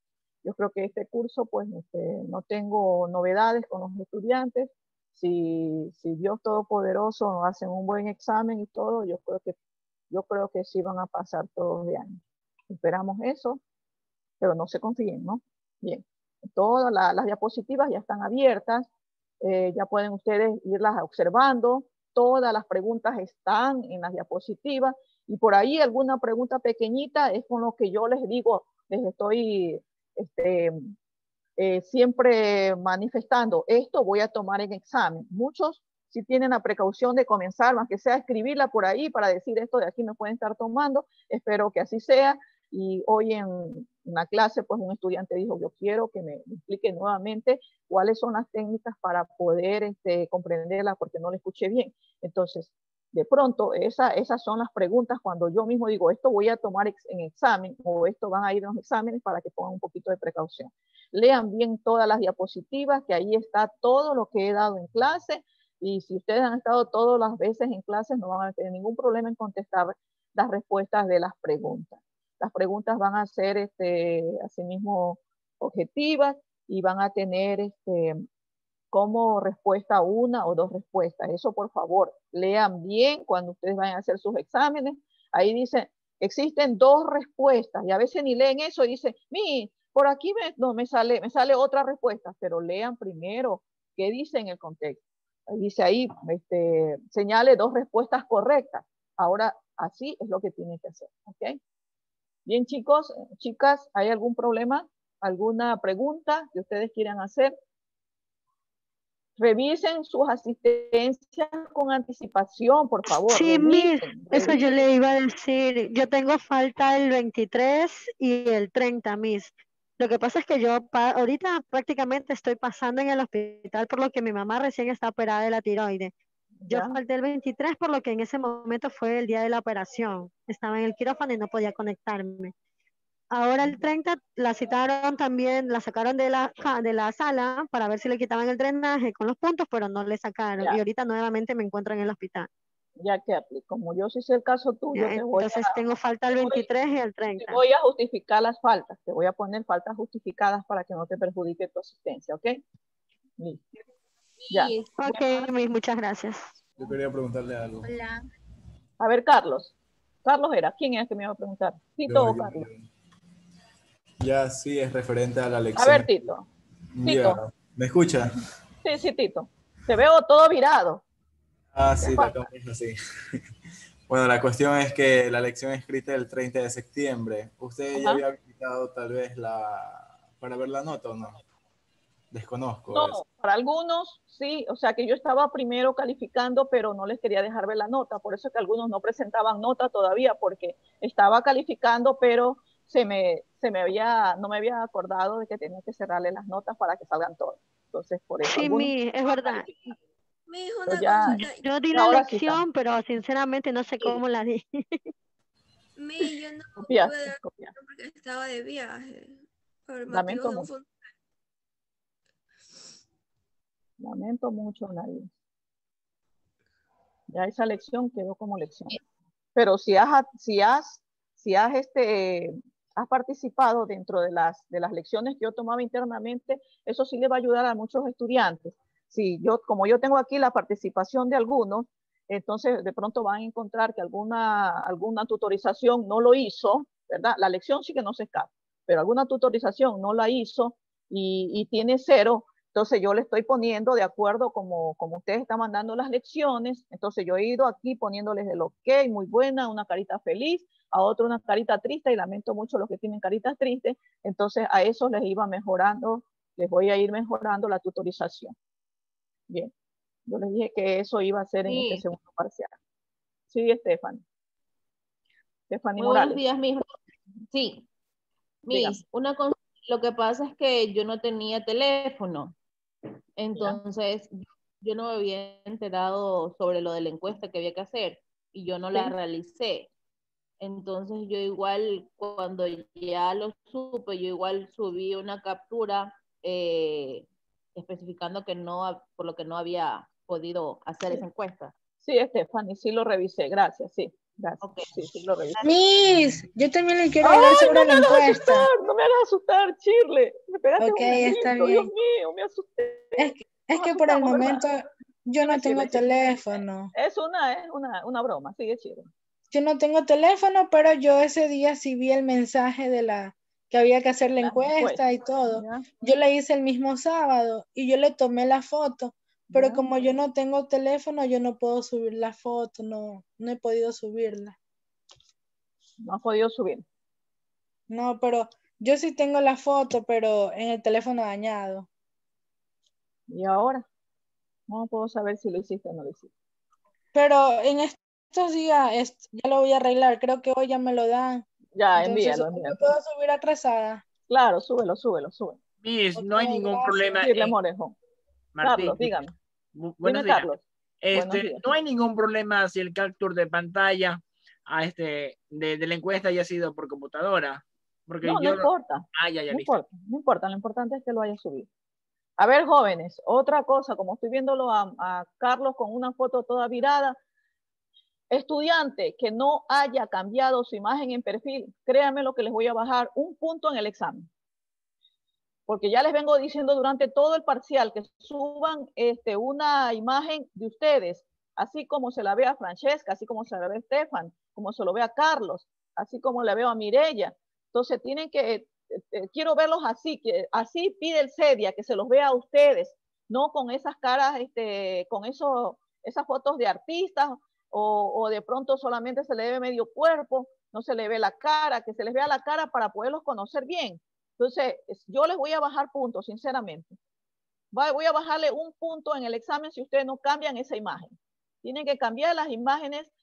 Yo creo que este curso, pues, este, no tengo novedades con los estudiantes. Si, si Dios Todopoderoso nos hace un buen examen y todo, yo creo que, yo creo que sí van a pasar todos de año. Esperamos eso, pero no se confíen, ¿no? Bien, todas las diapositivas ya están abiertas, eh, ya pueden ustedes irlas observando, todas las preguntas están en las diapositivas y por ahí alguna pregunta pequeñita es con lo que yo les digo, les estoy este, eh, siempre manifestando, esto voy a tomar en examen. Muchos si tienen la precaución de comenzar, más que sea escribirla por ahí para decir esto de aquí no pueden estar tomando, espero que así sea. y hoy en una clase, pues un estudiante dijo, yo quiero que me explique nuevamente cuáles son las técnicas para poder este, comprenderla porque no la escuché bien. Entonces, de pronto, esa, esas son las preguntas cuando yo mismo digo, esto voy a tomar en examen o esto van a ir en los exámenes para que pongan un poquito de precaución. Lean bien todas las diapositivas, que ahí está todo lo que he dado en clase y si ustedes han estado todas las veces en clases no van a tener ningún problema en contestar las respuestas de las preguntas. Las preguntas van a ser este, asimismo objetivas y van a tener este, como respuesta una o dos respuestas. Eso por favor, lean bien cuando ustedes vayan a hacer sus exámenes. Ahí dice, existen dos respuestas y a veces ni leen eso y dicen, mi, por aquí me, no, me, sale, me sale otra respuesta, pero lean primero qué dice en el contexto. Dice ahí, este, señale dos respuestas correctas. Ahora, así es lo que tienen que hacer. ¿ok? Bien, chicos, chicas, ¿hay algún problema? ¿Alguna pregunta que ustedes quieran hacer? Revisen sus asistencias con anticipación, por favor. Sí, Miss, eso yo le iba a decir. Yo tengo falta el 23 y el 30, Miss. Lo que pasa es que yo ahorita prácticamente estoy pasando en el hospital por lo que mi mamá recién está operada de la tiroides. Yo falté el 23 por lo que en ese momento fue el día de la operación. Estaba en el quirófano y no podía conectarme. Ahora el 30 la citaron también, la sacaron de la, de la sala para ver si le quitaban el drenaje con los puntos, pero no le sacaron. Y ahorita nuevamente me encuentro en el hospital. Ya que como yo sí sé el caso tuyo, entonces tengo falta el 23 y el 30. Te voy a justificar las faltas, te voy a poner faltas justificadas para que no te perjudique tu asistencia, ¿ok? Ya. Ok, muchas gracias. Yo quería preguntarle algo. Hola. A ver, Carlos. Carlos era. ¿Quién es que me iba a preguntar? Tito o Carlos. Ya, sí, es referente a la lección. A ver, Tito. Tito. ¿Me escucha? Sí, sí, Tito. Te veo todo virado. Ah, sí, la es así. Bueno, la cuestión es que la lección escrita el 30 de septiembre, ¿usted ya había habilitado tal vez la para ver la nota o no? Desconozco. No, para algunos sí, o sea que yo estaba primero calificando, pero no les quería dejar ver la nota, por eso es que algunos no presentaban nota todavía, porque estaba calificando, pero se me, se me había, no me había acordado de que tenía que cerrarle las notas para que salgan todas. Entonces, por eso. Sí, mi, es verdad. Mi hijo una yo di la lección, pero sinceramente no sé cómo la di. Mi, yo no pude porque estaba de viaje. Lamento mucho. Lamento mucho, Nadie. Ya esa lección quedó como lección. Pero si has, si has, si has, este, has participado dentro de las, de las lecciones que yo tomaba internamente, eso sí le va a ayudar a muchos estudiantes. Si yo, como yo tengo aquí la participación de algunos, entonces de pronto van a encontrar que alguna, alguna tutorización no lo hizo, ¿verdad? La lección sí que no se escapa, pero alguna tutorización no la hizo y, y tiene cero, entonces yo le estoy poniendo de acuerdo como, como ustedes están mandando las lecciones. Entonces yo he ido aquí poniéndoles el ok, muy buena, una carita feliz, a otro una carita triste y lamento mucho los que tienen caritas tristes. Entonces a eso les iba mejorando, les voy a ir mejorando la tutorización. Bien, yo les dije que eso iba a ser en este segundo parcial. Sí, Estefan. Estefany Buenos días, mi Sí. Miss, una lo que pasa es que yo no tenía teléfono. Entonces, yo no me había enterado sobre lo de la encuesta que había que hacer y yo no la realicé. Entonces, yo igual, cuando ya lo supe, yo igual subí una captura eh, especificando que no, por lo que no había podido hacer esa encuesta. Sí, Stephanie, sí lo revisé, gracias, sí. Gracias. Sí, sí, lo revisé. Miss, yo también le quiero hablar sobre no la encuesta. no me hagas asustar, Chirle. Me pegaste ok, está bien. Dios mío, me asusté. Es que, es que por el momento yo no tengo teléfono. Es una, es una, una broma, sigue Chirle. Yo no tengo teléfono, pero yo ese día sí vi el mensaje de la que había que hacer la, encuesta, y todo. Yo la hice el mismo sábado y yo le tomé la foto pero como yo no tengo teléfono, yo no puedo subir la foto, no, no he podido subirla. No has podido subir. No, pero yo sí tengo la foto, pero en el teléfono dañado. ¿Y ahora? No puedo saber si lo hiciste o no lo hiciste. Pero en estos días ya lo voy a arreglar. Creo que hoy ya me lo dan. Ya, envíalo, envíalo. puedo subir atrasada? Claro, súbelo, súbelo, súbelo. Miss, no hay ningún problema. Carlos, dígame. Buenos días. Carlos. Este, no hay ningún problema si el capture de pantalla a este, de, la encuesta haya sido por computadora. Porque no, no importa. Ah, ya, ya, no importa, no importa, lo importante es que lo haya subido. A ver, jóvenes, otra cosa, como estoy viéndolo a, a Carlos con una foto toda virada, estudiante que no haya cambiado su imagen en perfil, créanme lo que les voy a bajar un punto en el examen. Porque ya les vengo diciendo durante todo el parcial que suban este, una imagen de ustedes, así como se la ve a Francesca, así como se la ve a Estefan, como se lo ve a Carlos, así como la veo a Mirella. Entonces tienen que este, quiero verlos así, que así pide el CEDIA, que se los vea a ustedes, no con esas caras, este, con eso, esas fotos de artistas o, o, de pronto solamente se le ve medio cuerpo, no se le ve la cara, que se les vea la cara para poderlos conocer bien. Entonces, yo les voy a bajar puntos, sinceramente. Voy a bajarle un punto en el examen si ustedes no cambian esa imagen. Tienen que cambiar las imágenes